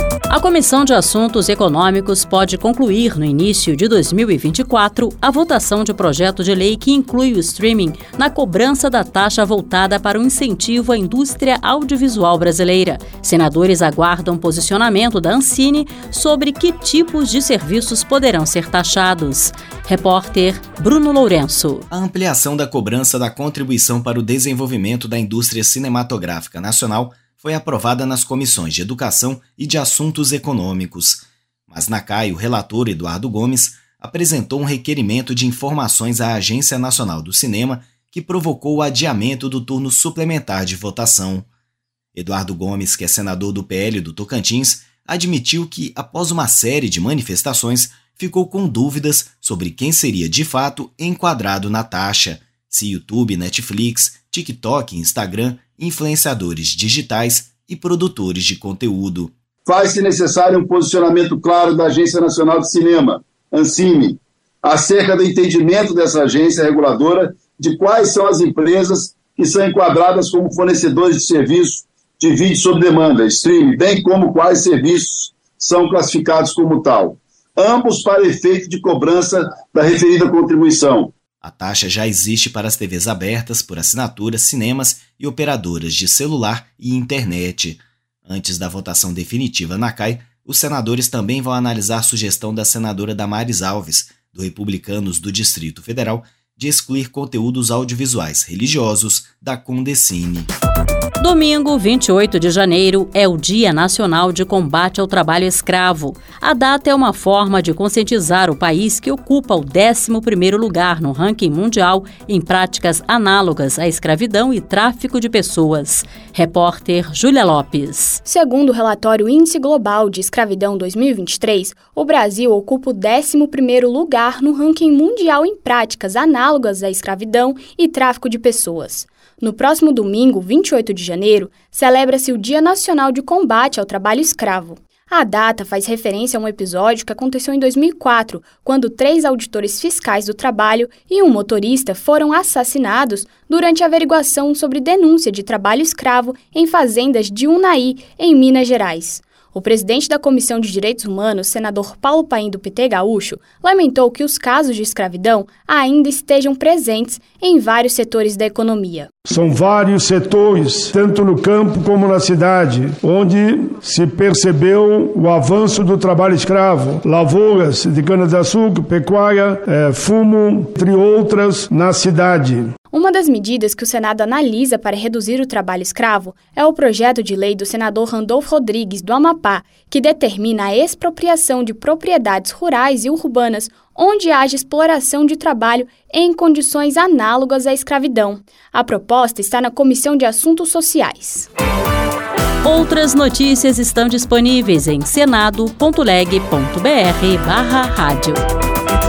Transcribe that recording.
A Comissão de Assuntos Econômicos pode concluir no início de 2024 a votação de projeto de lei que inclui o streaming na cobrança da taxa voltada para o incentivo à indústria audiovisual brasileira. Senadores aguardam posicionamento da Ancine sobre que tipos de serviços poderão ser taxados. Repórter Bruno Lourenço. A ampliação da cobrança da contribuição para o desenvolvimento da indústria cinematográfica nacional foi aprovada nas comissões de Educação e de Assuntos Econômicos. Mas na CAI, o relator Eduardo Gomes apresentou um requerimento de informações à Agência Nacional do Cinema que provocou o adiamento do turno suplementar de votação. Eduardo Gomes, que é senador do PL do Tocantins, admitiu que, após uma série de manifestações, ficou com dúvidas sobre quem seria de fato enquadrado na taxa, se YouTube, Netflix, TikTok e Instagram influenciadores digitais e produtores de conteúdo. Faz-se necessário um posicionamento claro da Agência Nacional de Cinema, ANCIME, acerca do entendimento dessa agência reguladora de quais são as empresas que são enquadradas como fornecedores de serviços de vídeo sob demanda, streaming, bem como quais serviços são classificados como tal, ambos para efeito de cobrança da referida contribuição, a taxa já existe para as TVs abertas por assinatura, cinemas e operadoras de celular e internet. Antes da votação definitiva na CAI, os senadores também vão analisar a sugestão da senadora Damares Alves, do Republicanos do Distrito Federal, de excluir conteúdos audiovisuais religiosos da Condecine. Domingo, 28 de janeiro, é o Dia Nacional de Combate ao Trabalho Escravo. A data é uma forma de conscientizar o país que ocupa o 11º lugar no ranking mundial em práticas análogas à escravidão e tráfico de pessoas. Repórter Júlia Lopes. Segundo o relatório Índice Global de Escravidão 2023, o Brasil ocupa o 11º lugar no ranking mundial em práticas análogas à escravidão e tráfico de pessoas. No próximo domingo, 28 de janeiro, celebra-se o Dia Nacional de Combate ao Trabalho Escravo. A data faz referência a um episódio que aconteceu em 2004, quando três auditores fiscais do trabalho e um motorista foram assassinados durante a averiguação sobre denúncia de trabalho escravo em fazendas de Unai, em Minas Gerais. O presidente da Comissão de Direitos Humanos, senador Paulo Paim do PT Gaúcho, lamentou que os casos de escravidão ainda estejam presentes em vários setores da economia. São vários setores, tanto no campo como na cidade, onde se percebeu o avanço do trabalho escravo, lavouras de cana-de-açúcar, pecuária, é, fumo, entre outras, na cidade. Uma das medidas que o Senado analisa para reduzir o trabalho escravo é o projeto de lei do senador Randolfo Rodrigues, do Amapá, que determina a expropriação de propriedades rurais e urbanas onde haja exploração de trabalho em condições análogas à escravidão. A proposta está na Comissão de Assuntos Sociais. Outras notícias estão disponíveis em senado.leg.br/rádio.